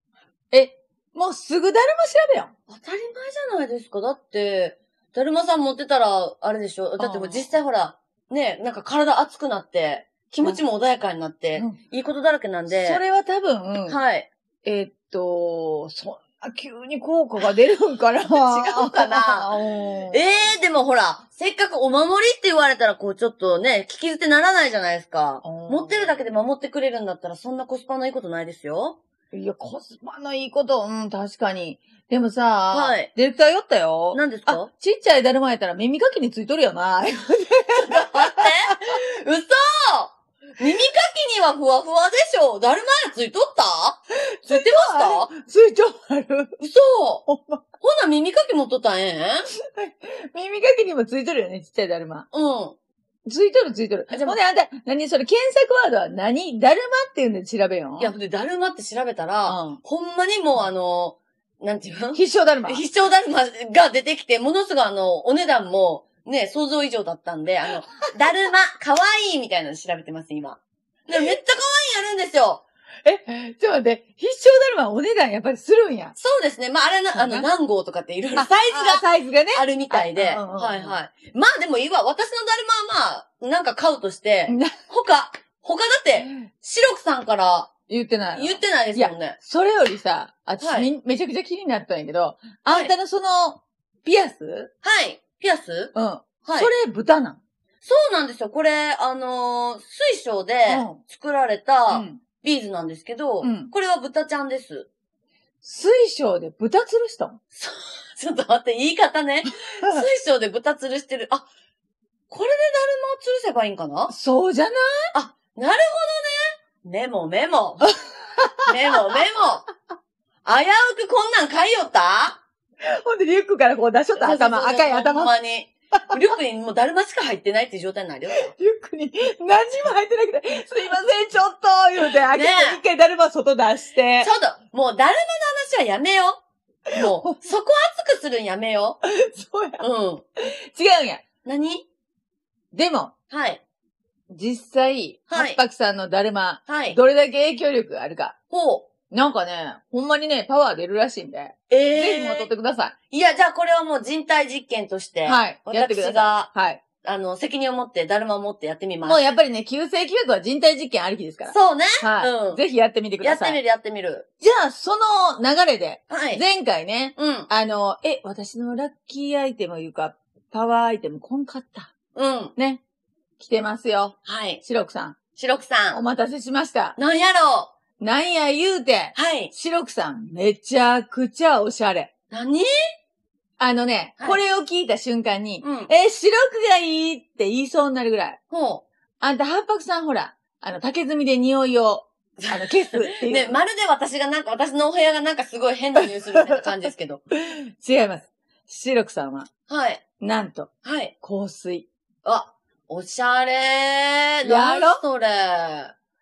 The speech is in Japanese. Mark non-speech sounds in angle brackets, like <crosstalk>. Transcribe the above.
もうすぐだるま調べよ当たり前じゃないですか。だって、だるまさん持ってたら、あれでしょだってもう実際ほら、ね、なんか体熱くなって、気持ちも穏やかになって、うんいいことだらけなんう。で。それは多分、はい。えーっと、そんな急に効果が出るんかな <laughs> 違うかなえ <laughs> ええー、でもほら、せっかくお守りって言われたら、こうちょっとね、聞き捨てならないじゃないですか。うん持ってるだけで守ってくれるんだったら、そんなコスパのいいことないですよ。いや、コスパのいいこと、うん、確かに。でもさ、はいディレクター寄ったよ。何ですあか、ちっちゃいだるまやったら耳かきについとるよな。 <laughs> 嘘耳かきにはふわふわでしょだるまやついとったついてましたついとある。 <laughs> 嘘ほな耳かき持っとったらええん耳かきにもついとるよね、ちっちゃいだるま。うん。ついとるついとる。あじゃあほんで、あんた、何それ、検索ワードは何だるまっていうんで調べよう。いや、、で、だるまって調べたら、うほんまにもうあの、なんていうんん。必勝だるま。必勝だるまが出てきて、ものすごいあの、お値段も、ね、想像以上だったんで、 <laughs> あの、だるま、かわいいみたいなの調べてます、今。でめっちゃかわいいやるんですよえ、ちょっと待って、必勝だるまお値段やっぱりするんや。そうですね。まあ、あれな、あの、そうね何号とかっていろいろサイズあがサイズがね。 <laughs> あるみたいで。あうんうんうんはいはい。まあでもいいわ。私のだるまはまあ、なんか買うとしてな、他、他だって、シロクさんから言ってない。言ってないですもんね。それよりさ、あ、私、はいみめちゃくちゃ気になったんやけど、はいあんたのその、ピアスはい。ピアスうん。はい。それ豚なん。そうなんですよ。これ、あのー水晶でうん作られうたんビーズなんですけど、うんこれは豚ちゃんです。水晶で豚吊るしたんちょっと待って、言い方 <laughs> ね。水晶で豚吊るしてる。あ、これでだるまを吊るせばいいんかなそうじゃないなるほどね。メモメ <laughs> モ。メモメモ。危うくこんなん買いよったほんでリュックからこう出しとった頭、赤いほん頭。まに。リュックにもうだるましか入ってないっていう状態になるよ。リュックに何にも入ってなくて、すいません、ちょっと言うて、開けてねえ一回だるま外出してち。ょっと、もうだるまの話はやめよう。も <laughs> う、そこ熱くするんやめよそうや。う。うん。違うんや。何でも、はい。実際、はい八白さんのだるま、はい。 <laughs> どれだけ影響力があるか。ほなんかね、ほんまにね、パワー出るらしいんで、う。ぜひもう取ってくださいや、じゃあこれはもう人体実験として、い。はい。やって私ください。が、はい。あの、責任を持って、だるまを持ってやってみます。もうやっぱりね、急性気学は人体実験ありきですから。そうね。はい、うんぜひやってみてくやだってさい。みる、やってみる。じゃあ、その流れで、はい。前回ね、うん。あの、え、私のラッキーアイテムいうか、パワーアイテム、こんかった。うん。ね。来てますよ。はい。シロクさん。白くさおん。待たせしました。なんやろなんや言うて、はい。シロクさん、めちゃくちゃおしゃれ。何あのね、はいこれを聞いた瞬間に、うん。え、シロクがいいって言いそうになるぐらい。ほあんた、八白さんほら、あの、竹炭で匂いを、あの、消すってう。いう。ね、まるで私がなんか、私のお部屋がなんかすごい変な匂いするみたいな感じですけど。違います。シロクさん <laughs> は、はい。なんと、はい。香水。あ、おしゃれー。やろ何それ。